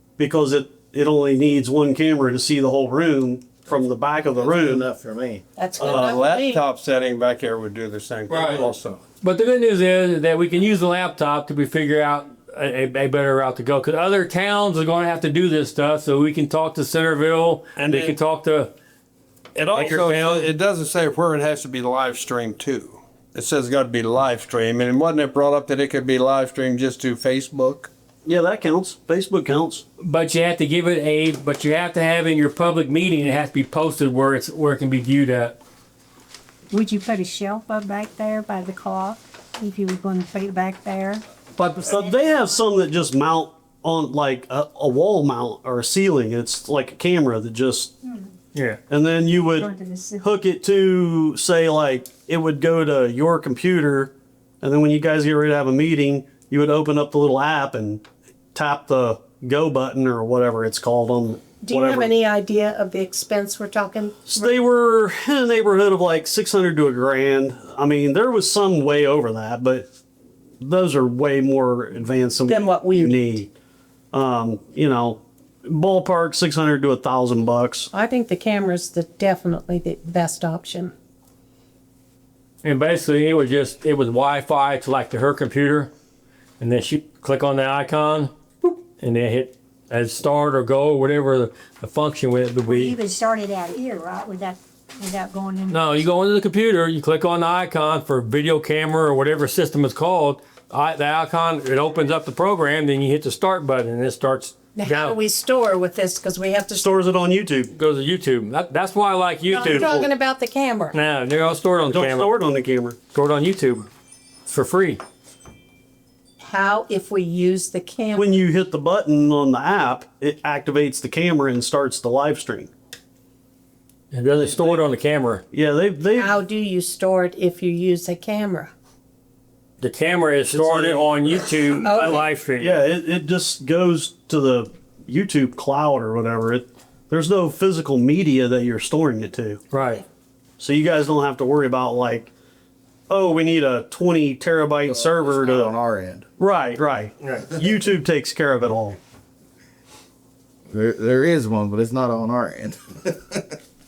because it, it only needs one camera to see the whole room from the back of the room. enough for me. That's A what I believe. laptop setting back there would do the same thing Right. also. But the good news is that we can use the laptop to be figure out a, a a better route to go because other towns are going to have to do this stuff. So we can talk to Centerville and they then- can talk to. It also, it doesn't say where it has to be live streamed to. It says it's got to be live stream, and wasn't it brought up that it could be live streamed just to Facebook? Yeah, that counts. Facebook counts. But you have to give it a. But you have to have in your public meeting. It has to be posted where it's where it can be viewed at. Would you put a shelf up back there by the clock if you were going to put it back there? But, but they have some that just mount on like a, a wall mount or a ceiling. It's like a camera that just Yeah. and then you Going to the would ci- hook it to say like it would go to your computer and then when you guys get ready to have a meeting you would open up the little app and tap the go button or whatever it's called on Do you whatever. have any idea of the expense we're talking? So they were in the neighborhood of like 600 to a grand i mean there was some way over that but those are way more advanced than, Than what we you need um you know ballpark 600 to a thousand bucks I think the camera's the definitely the best option. And basically, it was just it was Wi-Fi to like to her computer, and then she click on the icon, boop, and then hit as start or go whatever the, the function with it would be. You could start it out here, right, without, without going in? No, you go into the computer, you click on the icon for video camera or whatever system it's called. I, the icon, it opens up the program, then you hit the start button and it starts Now, how do down. we store with this? Because we have to. stores it on youtube goes to YouTube. That, that's why I like I'm YouTube. talking about the camera. No, they're all stored on the Don't camera. store it on the camera. Stored on YouTube. It's for free. How if we use the camera? When you hit the button on the app, it activates the camera and starts the live stream. It doesn't store it on the camera. Yeah, they they how do you store it if you use a camera? The camera is storing it on YouTube Okay. live stream. yeah it, it just goes to the YouTube cloud or whatever. It there's no physical media that you're storing it to, Right. so you guys don't have to worry about like, oh, we need a 20 terabyte server Not on to our end. right right. YouTube takes care of it all. There, there is one, but it's not on our end.